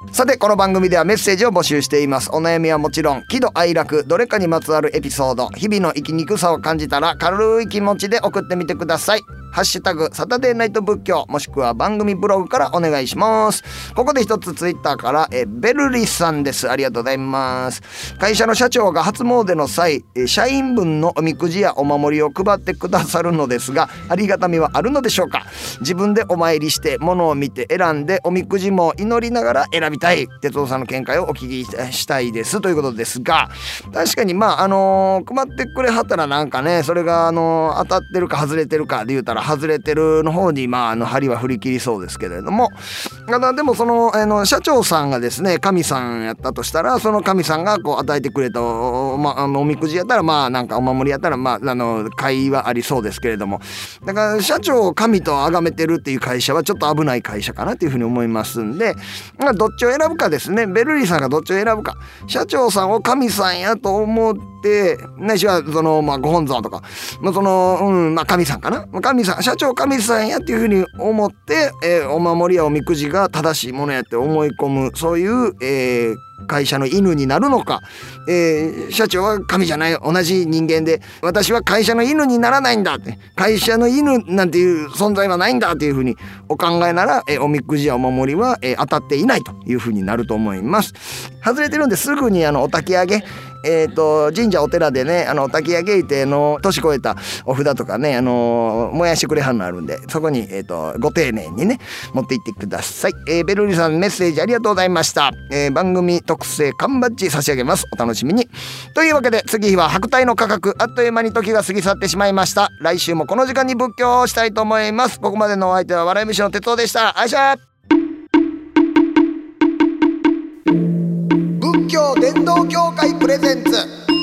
さてこの番組ではメッセージを募集していますお悩みはもちろん喜怒哀楽どれかにまつわるエピソード日々の生きにくさを感じたら軽い気持ちで送ってみてくださいハッシュタグサタデーナイト仏教もしくは番組ブログからお願いしますここで一つツイッターからえベルリさんですありがとうございます会社の社長が初詣の際え社員分のおみくじやお守りを配ってくださるのですがありがたみはあるのでしょうか自分でお参りして物を見て選んでおみくじも祈りながら選びたい哲夫さんの見解をお聞きしたいですということですが確かにまああのー配ってくれはったらなんかねそれがあのー当たってるか外れてるかで言うたら外れてるの方にまああの針は振り切りそうですけれどもただでもそのあの社長さんがですね神さんやったとしたらその神さんがこう与えてくれたお,、まあ、あのおみくじやったらまあなんかお守りやったらまああの会はありそうですけれどもだから社長を神と崇めてるっていう会社はちょっと危ない会社かなというふうに思いますんで、まあ、どっちを選ぶかですねベルリーさんがどっちを選ぶか社長さんを神さんやと思ってないしはその、まあ、ご本尊とか、まあそのうんまあ、神さんかな神さん社長神さんやっていうふうに思って、えーお守りやおみくじが正しいものやって思い込むそういう、えー会社の犬になるのか、えー社長は神じゃない同じ人間で私は会社の犬にならないんだって会社の犬なんていう存在はないんだというふうにお考えなら、えーおみくじやお守りは、えー当たっていないというふうになると思います外れてるんですぐにあのお焚き上げえー、と神社お寺でねあのお焚き上げいてあの年越えたお札とかねあの燃やしてくれはんのあるんでそこに、えー、とご丁寧にね持って行ってください、えーベルリさんメッセージありがとうございました、えー番組特製缶バッジ差し上げますお楽しみにというわけで次は白帯の価格あっという間に時が過ぎ去ってしまいました来週もこの時間に仏教をしたいと思いますここまでのお相手は笑い飯の哲夫でしたあいしゃ仏教伝道協会プレゼンツ